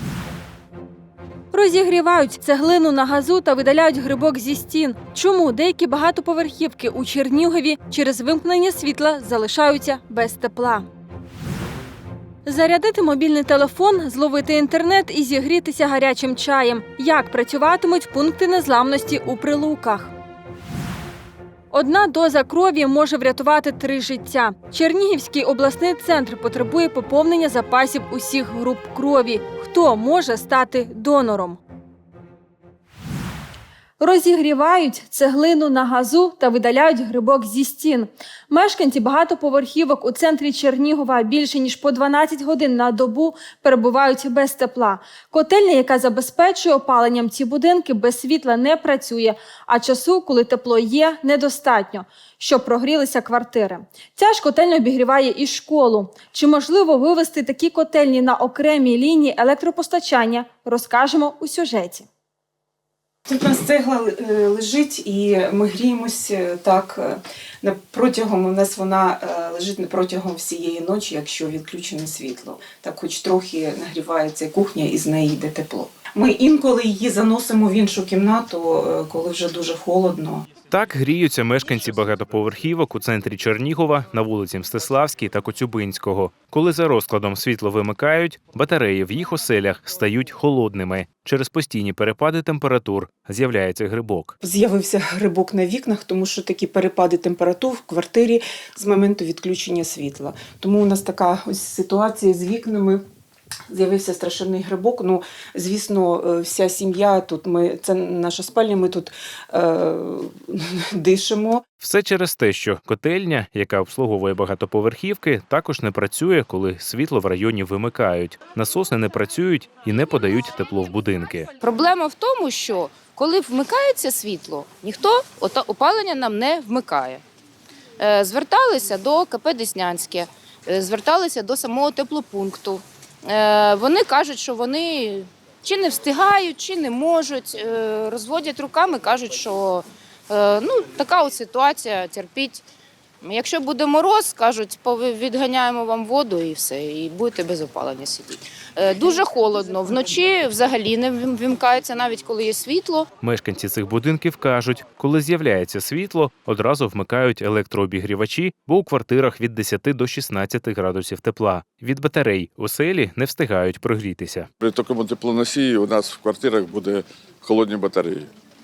Розігрівають цеглину на газу та видаляють грибок зі стін. Чому деякі багатоповерхівки у Чернігові через вимкнення світла залишаються без тепла? Зарядити мобільний телефон, зловити інтернет і зігрітися гарячим чаєм. Як працюватимуть пункти незламності у прилуках? Одна доза крові може врятувати три життя. Чернігівський обласний центр потребує поповнення запасів усіх груп крові. Хто може стати донором? Розігрівають цеглину на газу та видаляють грибок зі стін. Мешканці багатоповерхівок у центрі Чернігова більше ніж по 12 годин на добу перебувають без тепла. Котельня, яка забезпечує опаленням ці будинки, без світла не працює, а часу, коли тепло є, недостатньо, щоб прогрілися квартири. Ця ж котельня обігріває і школу. Чи можливо вивести такі котельні на окремі лінії електропостачання? Розкажемо у сюжеті. Тут у нас цегла е, лежить, і ми гріємось е, так е, протягом. У нас вона лежить не протягом всієї ночі, якщо відключене світло. Так, хоч трохи нагрівається кухня, і з неї йде тепло. Ми інколи її заносимо в іншу кімнату, коли вже дуже холодно. Так гріються мешканці багатоповерхівок у центрі Чернігова на вулиці Мстиславській та Коцюбинського. Коли за розкладом світло вимикають, батареї в їх оселях стають холодними. Через постійні перепади температур з'являється грибок. З'явився грибок на вікнах, тому що такі перепади температур в квартирі з моменту відключення світла. Тому у нас така ось ситуація з вікнами. З'явився страшенний грибок. Ну, звісно, е, вся сім'я тут ми це наша спальня. Ми тут е, дишимо. Все через те, що котельня, яка обслуговує багатоповерхівки, також не працює, коли світло в районі вимикають. Насоси не працюють і не подають тепло в будинки. Проблема в тому, що коли вмикається світло, ніхто ота- опалення нам не вмикає. Е, Зверталися до КП Деснянське, е, зверталися до самого теплопункту. Е, Вони кажуть, що вони чи не встигають, чи не можуть, е, розводять руками, кажуть, що е, ну, така от ситуація, терпіть. Якщо буде мороз, кажуть, «Пови- відганяємо вам воду і все, і будете без опалення сидіти. Е, Дуже холодно. Вночі взагалі не вим- вимкається, навіть коли є світло. Мешканці цих будинків кажуть, коли з'являється світло, одразу вмикають електрообігрівачі, бо у квартирах від 10 до 16 градусів тепла. Від батарей оселі не встигають прогрітися. При такому теплоносії у нас в квартирах буде холодні батареї.